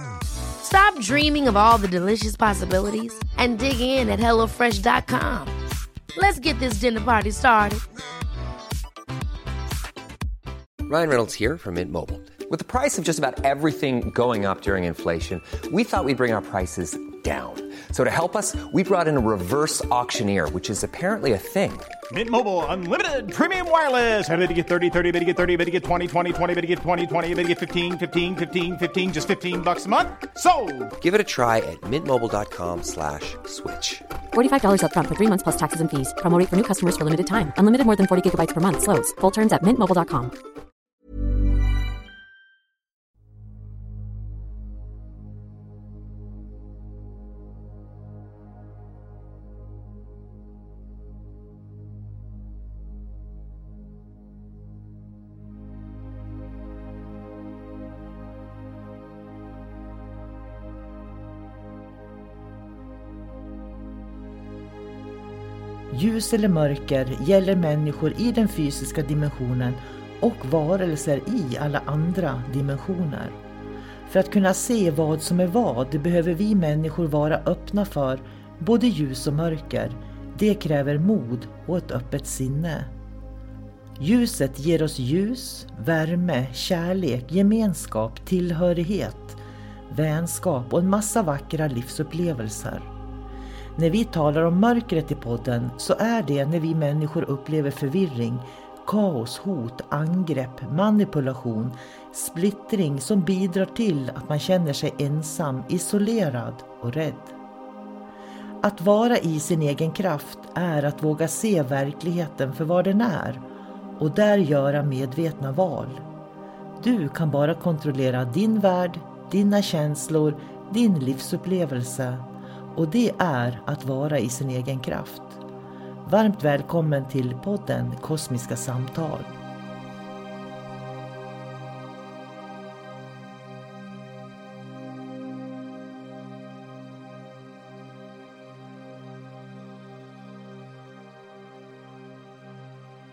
Stop dreaming of all the delicious possibilities and dig in at HelloFresh.com. Let's get this dinner party started. Ryan Reynolds here from Mint Mobile. With the price of just about everything going up during inflation, we thought we'd bring our prices down. So to help us, we brought in a reverse auctioneer, which is apparently a thing. Mint Mobile unlimited premium wireless. Ready to get 30, 30, bit to get 30, bit to get 20, 20, 20, bit to get 20, 20, bit to get 15, 15, 15, 15 just 15 bucks a month. So, Give it a try at mintmobile.com slash switch. $45 upfront for three months plus taxes and fees. Promo rate for new customers for limited time. Unlimited more than 40 gigabytes per month. Slows. Full terms at mintmobile.com. Ljus eller mörker gäller människor i den fysiska dimensionen och varelser i alla andra dimensioner. För att kunna se vad som är vad behöver vi människor vara öppna för både ljus och mörker. Det kräver mod och ett öppet sinne. Ljuset ger oss ljus, värme, kärlek, gemenskap, tillhörighet, vänskap och en massa vackra livsupplevelser. När vi talar om mörkret i podden så är det när vi människor upplever förvirring, kaos, hot, angrepp, manipulation, splittring som bidrar till att man känner sig ensam, isolerad och rädd. Att vara i sin egen kraft är att våga se verkligheten för vad den är och där göra medvetna val. Du kan bara kontrollera din värld, dina känslor, din livsupplevelse och det är att vara i sin egen kraft. Varmt välkommen till podden Kosmiska samtal.